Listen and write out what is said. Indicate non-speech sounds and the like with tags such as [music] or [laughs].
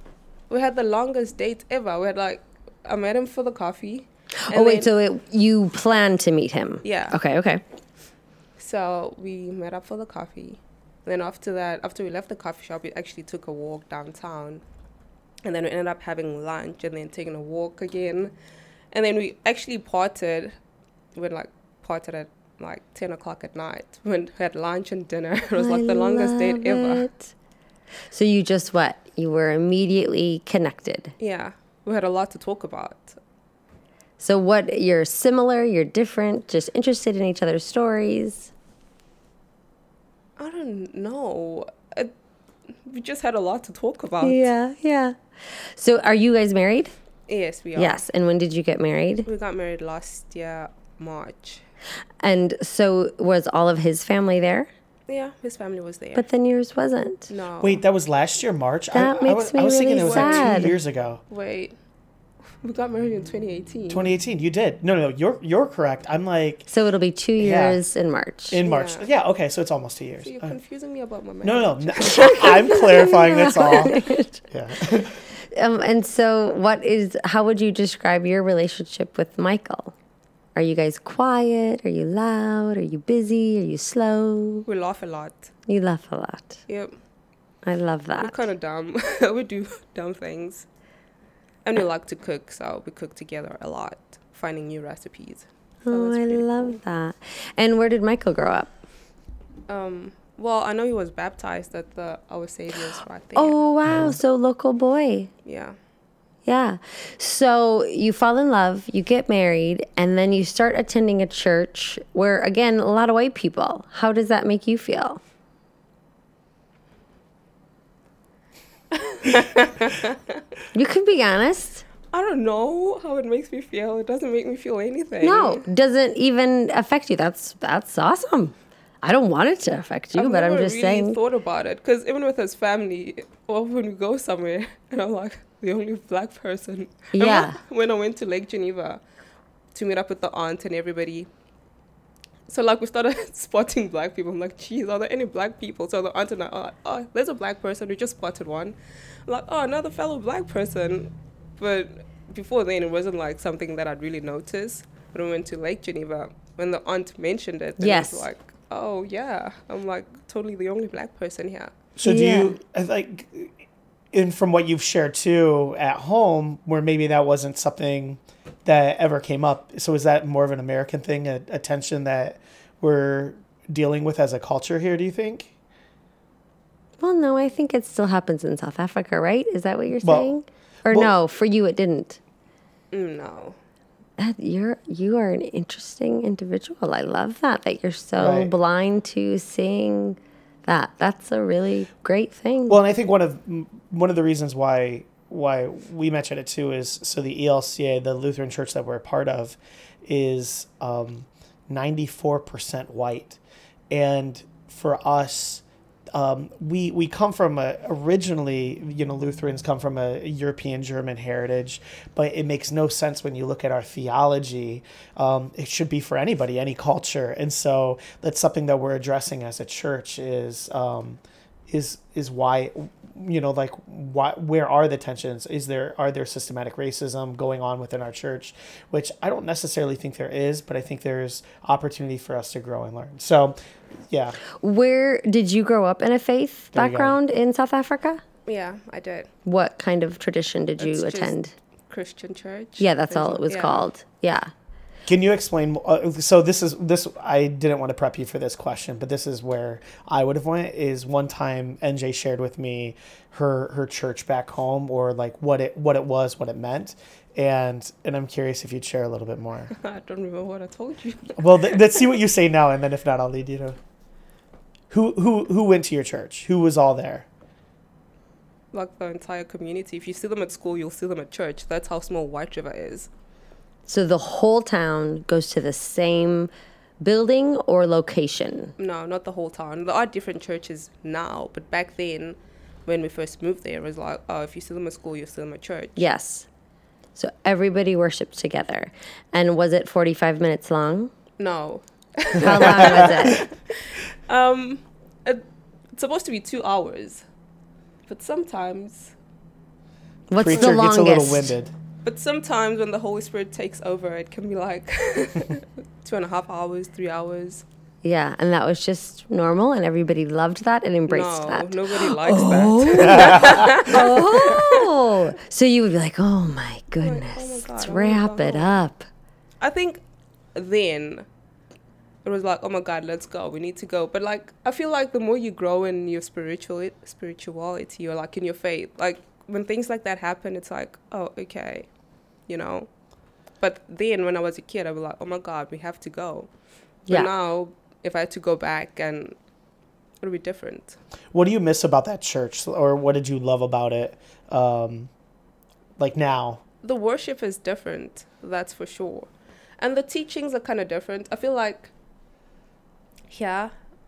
we had the longest date ever. We had like, I met him for the coffee. [gasps] oh and wait, then- so it, you planned to meet him? Yeah. Okay. Okay. So we met up for the coffee. Then after that, after we left the coffee shop, we actually took a walk downtown. And then we ended up having lunch and then taking a walk again. And then we actually parted. We like parted at [laughs] like 10 o'clock at night. We had lunch and dinner. It was like the longest date ever. It. So you just what? You were immediately connected. Yeah, we had a lot to talk about. So what? You're similar. You're different. Just interested in each other's stories. I don't know. I, we just had a lot to talk about. Yeah, yeah. So are you guys married? Yes, we are. Yes. And when did you get married? We got married last year, March. And so was all of his family there? Yeah, his family was there. But then yours wasn't. no. Wait, that was last year, March. That I, I makes was, me I was thinking really it was like sad. two years ago. Wait. [laughs] We got married in 2018. 2018. You did. No, no, no. You're you're correct. I'm like So it'll be two Yeah. years in March. in March. Yeah. Yeah. Okay. So it's almost two years. So you're Uh, confusing me about my marriage. no, no, [laughs] no. I'm clarifying. That's all. Yeah. um, and so what is? How would you describe your relationship with Michael? Are you guys quiet? Are you loud? Are you busy? Are you slow? We laugh a lot. You laugh a lot. Yep. I love We're that. kind of dumb. [laughs] we do dumb things. And we like to cook, so we cook together a lot, finding new recipes. So Oh, that's I pretty love that. And where did Michael grow up? cool. Um, well, I know he was baptized at the Our Savior's right there. [gasps] Oh, wow. Um, So local boy. Yeah. Yeah. So you fall in love, you get married, and then you start attending a church where, again, a lot of white people. How does that make you [laughs] feel? you can be honest. I don't know how it makes me feel. It doesn't make me feel anything. No, doesn't even affect you. That's that's awesome. I don't want it to affect you, I've but I'm never just really saying. Thought about it because even with his family, well, when we go somewhere, [laughs] and I'm like the only black person. Remember Yeah. [laughs] When I went to Lake Geneva to meet up with the aunt and everybody, so like we started [laughs] spotting black people. I'm like, geez, are there any black people? So the aunt and I are like, oh, there's a black person. We just spotted one. I'm like, oh, another fellow black person. But before then, it wasn't like something that I'd really noticed. When I went to Lake Geneva, when the aunt mentioned it, then it Yes. was like oh yeah i'm like totally the only black person here So do Yeah. you I like? And from what you've shared too at home, where maybe that wasn't something that ever came up. So is that more of an American thing, a, a tension that we're dealing with as a culture here? Do you think? Well, no, I think it still happens in South Africa, right? Is that what you're Well- saying? Or well- no, for you it didn't. Mm, no That you're you are an interesting individual. I love that that you're so Right. blind to seeing that. That's a really great thing. Well, and I think one of one of the reasons why why we mentioned it too is so the E ELCA, the Lutheran Church that we're a part of, is ninety four percent white, and for us, um, we we come from a originally you know Lutherans come from a European German heritage, but it makes no sense when you look at our theology. Um, it should be for anybody, any culture, and so that's something that we're addressing as a church is um, is is why you know like why where are the tensions? Is there are there systematic racism going on within our church, which I don't necessarily think there is, but I think there's opportunity for us to grow and learn. So, yeah. Where did you grow up in a faith There you go. background in South Africa? yeah i did What kind of tradition did you It's just attend? christian church Yeah, that's all There's- it was yeah. called. Yeah. Can you explain? Uh, so this is this. I didn't want to prep you for this question, but this is where I would have went. Is one time NJ shared with me her her church back home, or like what it what it was, what it meant, and and I'm curious if you'd share a little bit more. [laughs] i don't remember what i told you well, th- let's see what you say now, and then if not, I'll lead you to. Who who who went to your church? Who was all there? like the entire community if you see them at school you'll see them at church that's how small white river is So the whole town goes to the same building or location. no not the whole town there are different churches now but back then when we first moved there it was like oh if you see them at school you'll see them at church Yes. So everybody worshiped together. And was it 45 minutes long? no How long was [laughs] it? um it, it's supposed to be two hours but sometimes What's the Preacher gets longest? a little winded. But sometimes when the Holy Spirit takes over, it can be like [laughs] two and a half hours, three hours. Yeah, and that was just normal, and everybody loved that and embraced no, [laughs] that. nobody likes that. oh, so you would be like, "Oh my my goodness, God, let's I wanna wrap go it home." up." I think then it was like, oh my God, let's go. We need to go. But like, I feel like the more you grow in your spiritual spirituality or like in your faith, like when things like that happen, it's like, oh, okay, you know. But then when I was a kid, I was like, oh my God, we have to go. Yeah. But now, if I had to go back and it'll be different. What do you miss about that church, or what did you love about it? Um, like now, [laughs] the worship is different, that's for sure. And the teachings are kind of different. I feel like yeah,